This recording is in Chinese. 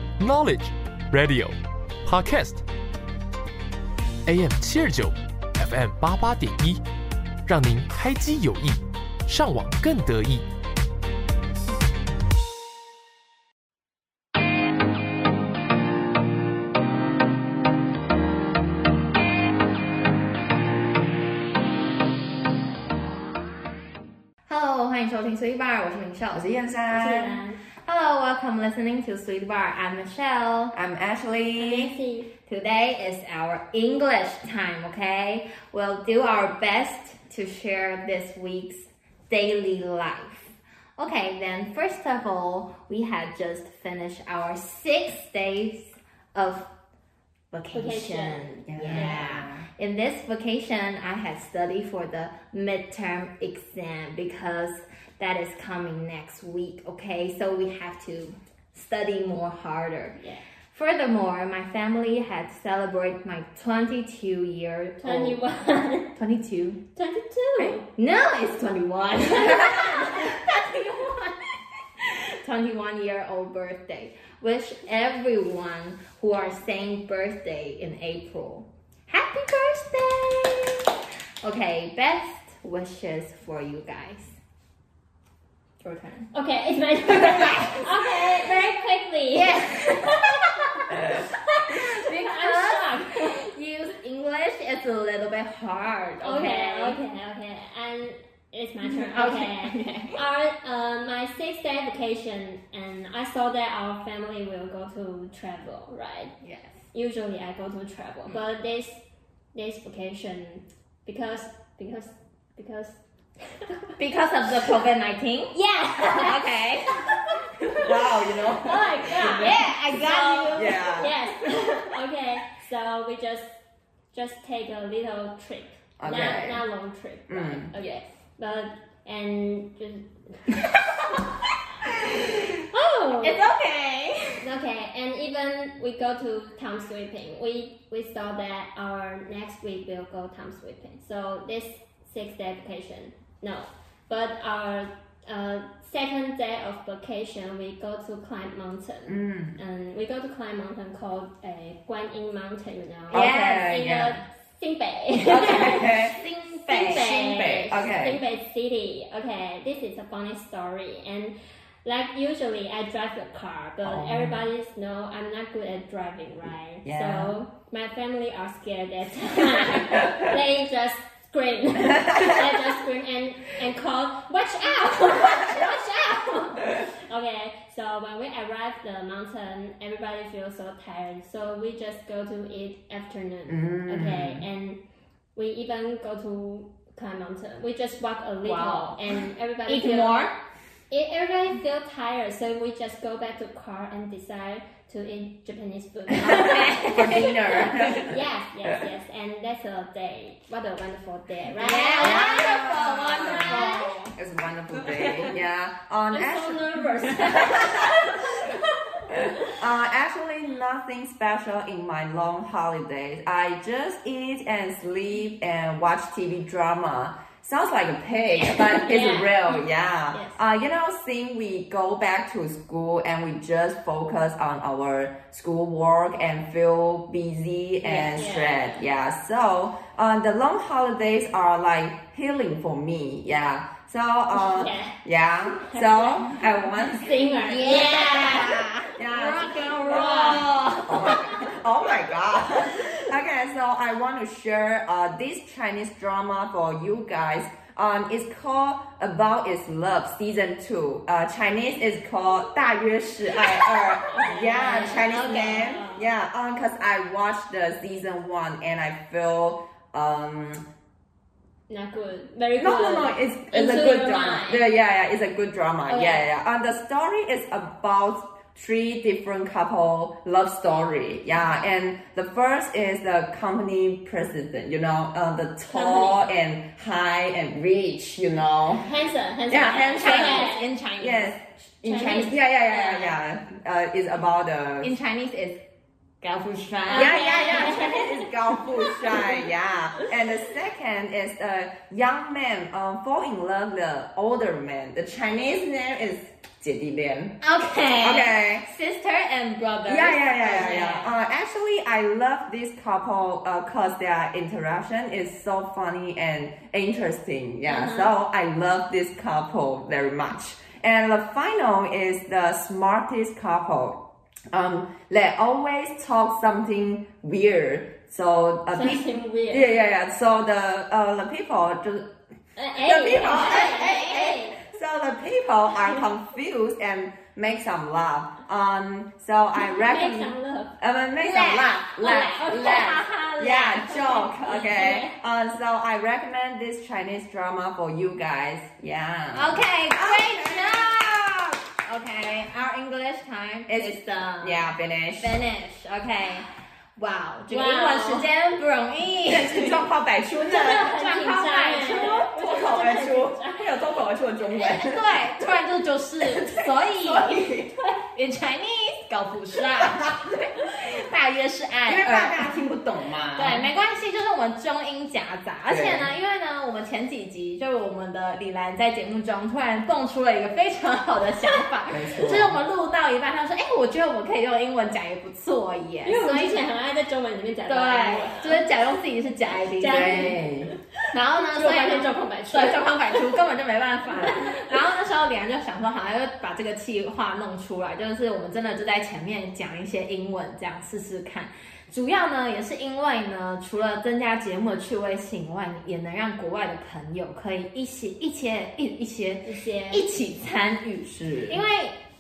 Knowledge Radio Podcast AM 七二九 FM 八八点一，让您开机有益，上网更得意。 Hello，欢迎收听 Sweet Bar，我是明秀，我我是燕山是 Hello，welcome listening to Sweet Bar. I'm Michelle. ，I'm Ashley。 Nancy Today is our English time. Okay, we'll do our best to share this week's daily life. Okay, then first of all, we had just finished our six days of vacation. Vacation. yeah. In this vacation, I had studied for the midterm exam because that is coming next week, okay? So we have to study more harder. Yeah. Furthermore, my family had celebrated my 22 year twenty old. one, 22. twenty two. No, it's 21. 21. 21 year old birthday. Wish everyone who are saying birthday in April. Happy birthday! Okay, best wishes for you guys. Your turn. Okay, it's my turn. okay, very quickly. Yes! I'm shocked. Use English is a little bit hard. Okay, okay, okay. And it's my turn. Okay. Our uh, my sixth day vacation, and I saw that our family will go to travel, right? Yes. Usually I go to travel, but this this vacation because because because Because of the COVID 19? yeah. okay. Wow, you oh know. my god. Yeah, I got So- you. Yeah. Yes. okay. So we just just take a little trip. Okay. Not not long trip. Right? Mm. Okay. But and just Oh It's okay. okay. And even we go to town sweeping. We we saw that our next week we'll go town sweeping. So this sixth day vacation. No. But our uh, second day of vacation we go to climb mountain. 嗯 And we go to climb mountain called uh, Guanyin Mountain, you know. Okay, Yes, in yeah. the Xinbei. ，OK， Sing Xinbei, okay. Xinbei City. Okay, this is a funny story. And like usually I drive the car, but Oh. everybody know I'm not good at driving, right? Yeah. So my family are scared that time. they just scream. they just scream and, and call, watch out! watch out! Okay, so when we arrive the mountain, everybody feels so tired, so we just go to eat afternoon. Mm. Okay, and we even go to climb mountain. We just walk a little, Wow. and everybody Eat feel- more. it, everybody feel tired, so we just go back to car and decide to eat Japanese food. for dinner。 yes, yes, yes, and that's a day. What a wonderful day, right? Yeah, wonderful, wonderful. It's a wonderful day. Yeah. Um, I'm so actually, nervous. uh, actually, nothing special in my long holidays. I just eat and sleep and watch TV drama. Sounds like a pig, but it's Yeah. real. Yeah. Yes. Uh, you know, since we go back to school and we just focus on our schoolwork and feel busy and Yeah. stressed. Yeah. So uh, the long holidays are like healing for me. Yeah. So uh, Yeah. yeah. So I want. Singer. Yeah. Yeah. Rock and roll. Oh my, oh my god. Okay, so I want to share uh, this Chinese drama for you guys. Um, it's called About Is Love Season 2. Uh, Chinese is called 大约是爱二. yeah, Chinese Okay. name. Yeah, um, cause I watched the season 1 and I feel um, Not good. Very good. no, no, no. It's, it's a Into good your drama. Oh. mind. Yeah, yeah, yeah. It's a good drama. Okay. Yeah, yeah. And the story is about three different couple love story. Yeah, and the first is the company president. You know, uh, the tall and high and rich. You know. Handsome, handsome. Yeah, handsome. Okay. in Chinese. Yes. In Chinese. Chinese. Yeah, yeah, yeah, yeah. yeah. Uh, it's about the. In Chinese, it's 高富帅。 yeah, yeah, yeah. Chinese is Gao Fu Shai. Yeah. And the second is uh, a young man um, fall in love the older man. The Chinese name is 姐弟恋。 Okay. Okay. Sister and brother. Yeah, yeah, yeah, yeah, yeah. Uh, actually, I love this couple uh, cause their interaction is so funny and interesting. Yeah, Mm-hmm. so I love this couple very much. And the final is the smartest couple. Um, they always talk something weird. So uh, peop- Something weird. Yeah, yeah, yeah. So the uh, the people just Uh, the hey, people, 哎 hey, eh, eh, eh. so the people are confused and make some laugh. Um, so I Make recommend. some love. Uh, make some laugh, Laugh. laugh, Okay, laugh. haha, Yeah, laugh. joke. Okay. Okay. Um, so I recommend this Chinese drama for you guys. Yeah. Okay, great Okay. job. Okay, our English time It's- is done. Yeah, finish. Finish. Okay. Wow，这个 Wow 英文时间不容易。 状况百出呢，真的很紧张状况百出，哎脱口而出，会有脱口而出的 中文。对，突然就就是，所以 in Chinese 搞不 上，大约是因为按大二。家听不懂嘛。对，嗯没关系，就是我们中英夹杂，而且呢，因为呢，我们前几集就是我们的李兰在节目中突然蹦出了一个非常好的想 法，没错就是我们录到一半，她说：“哎、我觉得我们可以用英文讲也不错耶。”因为我所们之以前很爱在中文里面讲中文对，就是假装自己是假 ID，假 ID 对。然后呢，结所果以发呢现状况百出。对，状况百出，根本就没办法。 然后那时候李安就想说，好像就把这个计划弄出来，就是我们真的就在前面讲一些英文，这样试试看。主要呢，也是因为呢，除了增加节目的趣味性以外，也能让国外的朋友可以一起、一起、一一些一些一起参与，是因为。